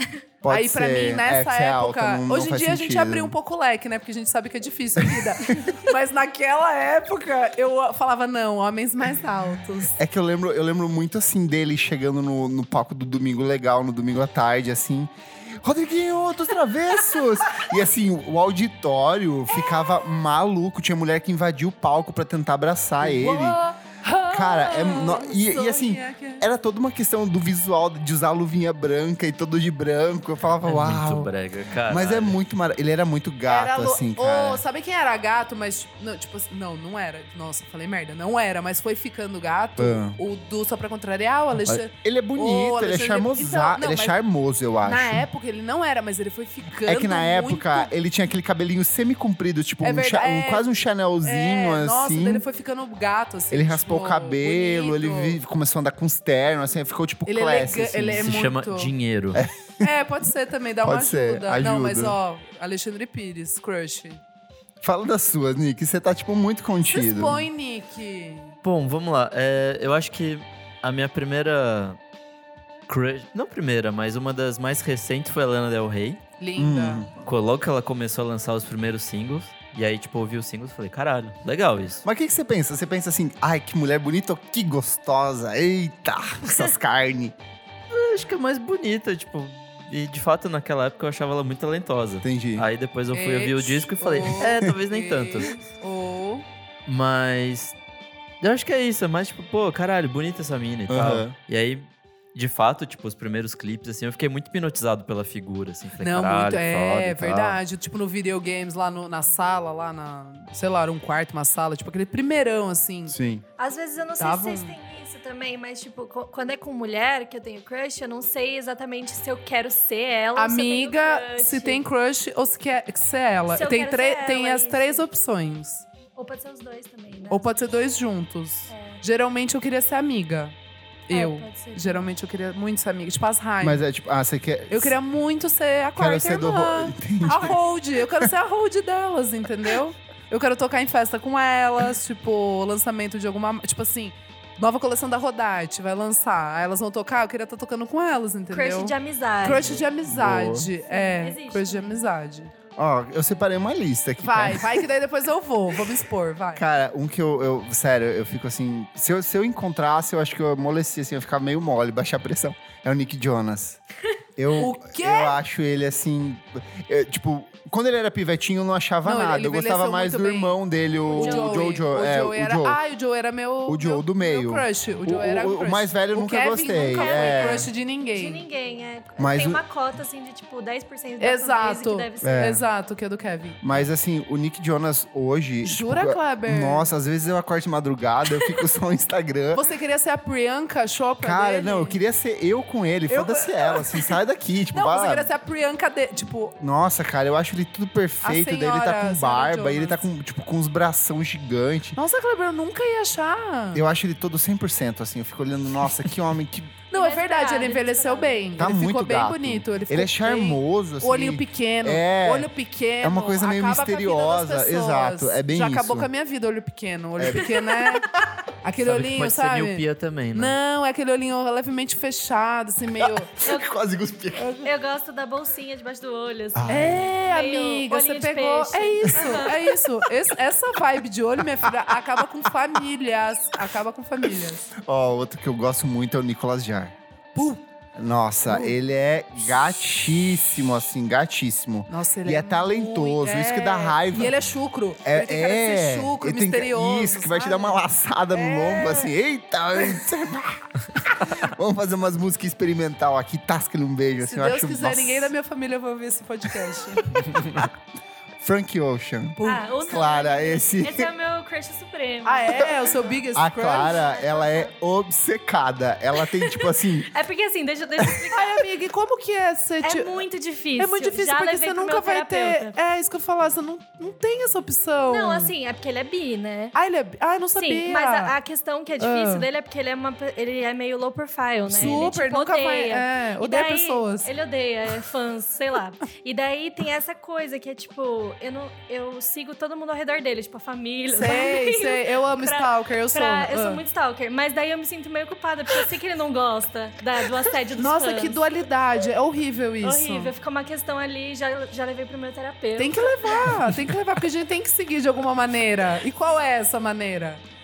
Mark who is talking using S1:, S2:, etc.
S1: Pode
S2: Aí, pra
S1: ser.
S2: mim, nessa
S1: É que você é
S2: época.
S1: alta, não- não
S2: hoje em
S1: faz
S2: dia a gente
S1: sentido.
S2: abriu um pouco o leque, né? Porque a gente sabe que é difícil a vida. Mas naquela época, eu falava, não, homens mais altos.
S1: É que eu lembro, eu lembro muito assim dele chegando no, no palco do Domingo Legal, no domingo à tarde, assim. Rodriguinho, dos travessos! e assim, o auditório ficava maluco. Tinha mulher que invadiu o palco pra tentar abraçar ele. Cara, é no- e- e assim,
S2: Sonha que-
S1: Era toda uma questão do visual, de usar a luvinha branca e todo de branco. Eu falava,
S3: É muito
S1: uau.
S3: brega, cara.
S1: Mas é muito maravilhoso. Ele era muito gato,
S2: Era lo-
S1: assim,
S2: Ô,
S1: cara.
S2: sabe quem era gato, mas tipo, não, tipo assim, não, não era. Nossa, falei merda, não era, mas foi ficando gato.
S1: Ah.
S2: O do só pra contrariar, o Alexandre.
S1: Ele é bonito,
S2: Ô,
S1: ele é
S2: Alexandre,
S1: charmosa,
S2: então, não,
S1: ele é
S2: mas-
S1: charmoso, eu acho.
S2: Na época ele não era, mas ele foi ficando.
S1: é que na
S2: muito
S1: época ele tinha aquele cabelinho semi-comprido, tipo
S2: É
S1: um cha-
S2: verdade,
S1: um-
S2: é.
S1: quase um
S2: É,
S1: chanelzinho,
S2: Nossa,
S1: assim.
S2: daí ele foi ficando gato, assim.
S1: Ele raspou
S2: tipo,
S1: o cabelo, ele
S2: bonito.
S1: vi- começou a andar com os ternos, assim, ficou tipo
S2: Ele é
S1: classy,
S2: elegante,
S1: assim.
S2: ele é
S3: Se chama
S2: muito-
S3: dinheiro.
S2: É, pode ser também, dá uma
S1: Pode ser,
S2: ajuda. Não,
S1: ajuda.
S2: mas ó, Alexandre Pires, crush.
S1: Fala das suas, Nick, você tá, tipo, muito
S2: Se
S1: contido.
S2: expõe, Nick.
S3: Bom, vamos lá. É, eu acho que a minha primeira crush... Não primeira, mas uma das mais recentes foi a Lana Del Rey.
S2: Linda.
S1: Hum.
S3: Logo que ela começou a lançar os primeiros singles. E aí, tipo, eu ouvi os singles e falei, caralho, legal isso.
S1: Mas o que, que você pensa? Você pensa assim, ai, que mulher bonita, que gostosa, eita, essas carnes.
S3: acho que é mais bonita, tipo. E de fato, naquela época eu achava ela muito talentosa.
S1: Entendi.
S3: Aí depois eu fui ouvir o disco e falei, é, talvez nem tanto.
S2: Ou.
S3: Mas. Eu acho que é isso, é mais tipo, pô, caralho, bonita essa mina e tal.
S1: Aham.
S3: E aí, de fato, tipo, os primeiros clipes, assim, eu fiquei muito hipnotizado pela figura, assim. Falei,
S2: Não,
S3: caralho,
S2: muito.
S3: que foda
S2: É,
S3: e tal.
S2: verdade. Tipo no videogames lá no- na sala, lá na. Sei lá, era um quarto, uma sala. Tipo aquele primeirão, assim.
S1: Sim.
S4: Às vezes eu não sei
S2: Dava
S4: se vocês
S2: um-
S4: têm isso também, mas tipo, co- quando é com mulher que eu tenho crush, eu não sei exatamente se eu quero ser ela ou se eu tenho um
S2: Amiga,
S4: é crush.
S2: se tem crush ou se quer que ser ela.
S4: Se eu
S2: tem
S4: quero
S2: tre-
S4: ser ela, é
S2: tem as
S4: isso.
S2: três opções.
S4: Ou pode ser os dois também, né?
S2: Ou pode ser dois juntos.
S4: É.
S2: Geralmente eu queria ser amiga.
S4: É,
S2: Eu.
S4: pode ser.
S2: Geralmente eu queria muito ser amiga. Tipo as Raim.
S1: Mas é tipo, ah, você quer...
S2: Eu queria um muito ser a quarta
S1: Quero ser do...
S2: irmã.
S1: ro- Entendi.
S2: A hold. Eu quero ser a hold delas, entendeu? Eu quero tocar em festa com elas, tipo, lançamento de alguma. Tipo assim, nova coleção da Rodate vai lançar. Aí elas vão tocar, eu queria estar tocando com elas, entendeu?
S4: Crush de amizade.
S2: Crush de amizade. É,
S4: existe
S2: crush de
S4: também.
S2: amizade.
S1: Ó, eu separei uma lista aqui.
S2: Vai,
S1: tá?
S2: vai que daí depois eu vou. Vou me expor, vai.
S1: Cara, um que eu, eu- Sério, eu fico assim. Se eu, se eu encontrasse, eu acho que eu amolecia, assim, eu ficava meio mole, baixar a pressão. É o Nick Jonas. Eu,
S2: O quê?
S1: eu acho ele assim. é, tipo, quando ele era pivetinho, eu não achava
S2: Não, ele-
S1: nada.
S2: ele
S1: eu gostava
S2: envelheceu
S1: mais do
S2: muito bem.
S1: irmão dele, o, o Joe. Joe, é,
S2: Joe
S1: o
S2: era.
S1: Joe.
S2: Ai, o Joe era meu.
S1: O Joe
S2: meu-
S1: do meio.
S2: Meu crush. O Joe
S1: O-
S2: era
S1: o- o
S2: crush.
S1: mais velho eu
S2: o
S1: nunca
S2: Kevin
S1: gostei,
S2: Nunca
S1: é.
S2: foi crush de ninguém.
S4: De ninguém, é.
S1: Mas
S4: tem
S1: o-
S4: uma cota assim de tipo 10% da fanbase
S2: Exato.
S4: que deve ser.
S1: É.
S2: Exato, que é do Kevin.
S1: Mas assim, o Nick Jonas hoje.
S2: Jura,
S1: tipo,
S2: Kleber?
S1: Nossa, às vezes eu acordo de madrugada, eu fico só no Instagram.
S2: Você queria ser a Priyanka Chopra
S1: Cara,
S2: dele?
S1: não, eu queria ser eu com ele.
S2: Eu-
S1: Foda-se ela, assim, sai daqui. Tipo,
S2: Não,
S1: vai
S2: você
S1: lá.
S2: queria ser a Priyanka dele. Tipo,
S1: Nossa, cara, eu acho ele tudo perfeito.
S2: A
S1: daí ele tá
S2: senhora,
S1: com
S2: senhora
S1: barba, e ele
S2: Jonas.
S1: tá com, tipo, com uns bração gigante.
S2: nossa, Kleber, eu nunca ia achar.
S1: Eu acho ele todo 100%, assim. Eu fico olhando, nossa, que homem, que.
S2: Não, é verdade,
S4: Inesperado,
S2: ele envelheceu
S4: inesperado.
S2: bem.
S1: Tá
S2: ele
S1: muito
S2: ficou bem
S1: gato.
S2: bonito. Ele, ficou
S1: Ele é
S2: bem-
S1: charmoso, assim.
S2: O olhinho pequeno,
S1: É.
S2: olho pequeno.
S1: É uma coisa meio
S2: acaba com a vida
S1: misteriosa,
S2: das pessoas.
S1: exato, é bem
S2: Já
S1: isso.
S2: acabou com a minha vida, olho pequeno. Olho pequeno é aquele
S3: Sabe que
S2: olhinho,
S3: pode
S2: sabe?
S3: ser miopia também, né?
S2: Não, é aquele olhinho levemente fechado, assim, meio.
S1: Quase cuspi.
S4: Eu gosto da bolsinha debaixo do olho,
S1: Ah,
S4: assim.
S2: É,
S4: Meio
S2: amiga, você
S4: olhinho de
S2: pegou.
S4: peixe.
S2: É isso, é isso. Esse- essa vibe de olho, minha filha, acaba com famílias. Acaba com famílias.
S1: Ó, outro que eu gosto muito é o Nicolas Jar.
S2: Puh.
S1: Nossa, ele é gatíssimo, assim, gatíssimo.
S2: Nossa, ele
S1: E
S2: é,
S1: é talentoso,
S2: muito-
S1: isso que dá raiva. é.
S2: E ele é chucro. ele tem cara de ser chucro,
S1: ele tem-
S2: misterioso.
S1: Isso, que vai te dar uma
S2: sabe? É.
S1: laçada no lombo, assim. Eita! Vamos fazer umas músicas experimental aqui. Tasca-lhe um beijo,
S2: Se
S1: assim. eu
S2: Deus
S1: acho,
S2: quiser,
S1: nossa.
S2: ninguém da minha família vai ouvir esse podcast.
S1: Frank Ocean.
S4: Ah, o-
S1: Clara, esse.
S4: Esse é o meu crush supremo.
S2: Ah, é? O seu biggest
S1: A
S2: crush?
S1: Clara, ela é obcecada. Ela tem, tipo assim.
S4: É porque assim, deixa, deixa eu explicar.
S2: Ai, amiga, e como que é ser
S4: É
S2: tipo-
S4: muito difícil.
S2: É muito difícil,
S4: Já
S2: porque
S4: levei
S2: você
S4: pro
S2: nunca
S4: meu
S2: vai ter.
S4: terapeuta.
S2: É, isso que eu falar, você não, não tem essa opção.
S4: Não, assim, é porque ele é bi, né?
S2: Ah, ele é. bi- um- Ah, eu não sabia.
S4: Sim, mas a, a questão que é difícil
S2: Ah.
S4: dele é porque ele é, uma, pe- ele é meio low profile, né?
S2: Super,
S4: ele, tipo,
S2: nunca
S4: odeia.
S2: vai. É,
S4: E
S2: odeia
S4: daí-
S2: pessoas.
S4: Ele odeia é, fãs, sei lá. E daí tem essa coisa que é tipo, eu não, eu sigo todo mundo ao redor dele, tipo a família. os
S2: Sei,
S4: amigos,
S2: sei. Eu amo
S4: pra-
S2: Stalker, eu sou.
S4: pra- eu
S2: Ah.
S4: sou muito stalker, mas daí eu me sinto meio culpada, porque eu sei que ele não gosta da, do assédio dos
S2: Nossa,
S4: fãs.
S2: que dualidade. É horrível isso.
S4: Horrível, fica uma questão ali, já, já levei pro meu terapeuta.
S2: Tem que levar, tem que levar, porque a gente tem que seguir de alguma maneira. E qual é essa maneira?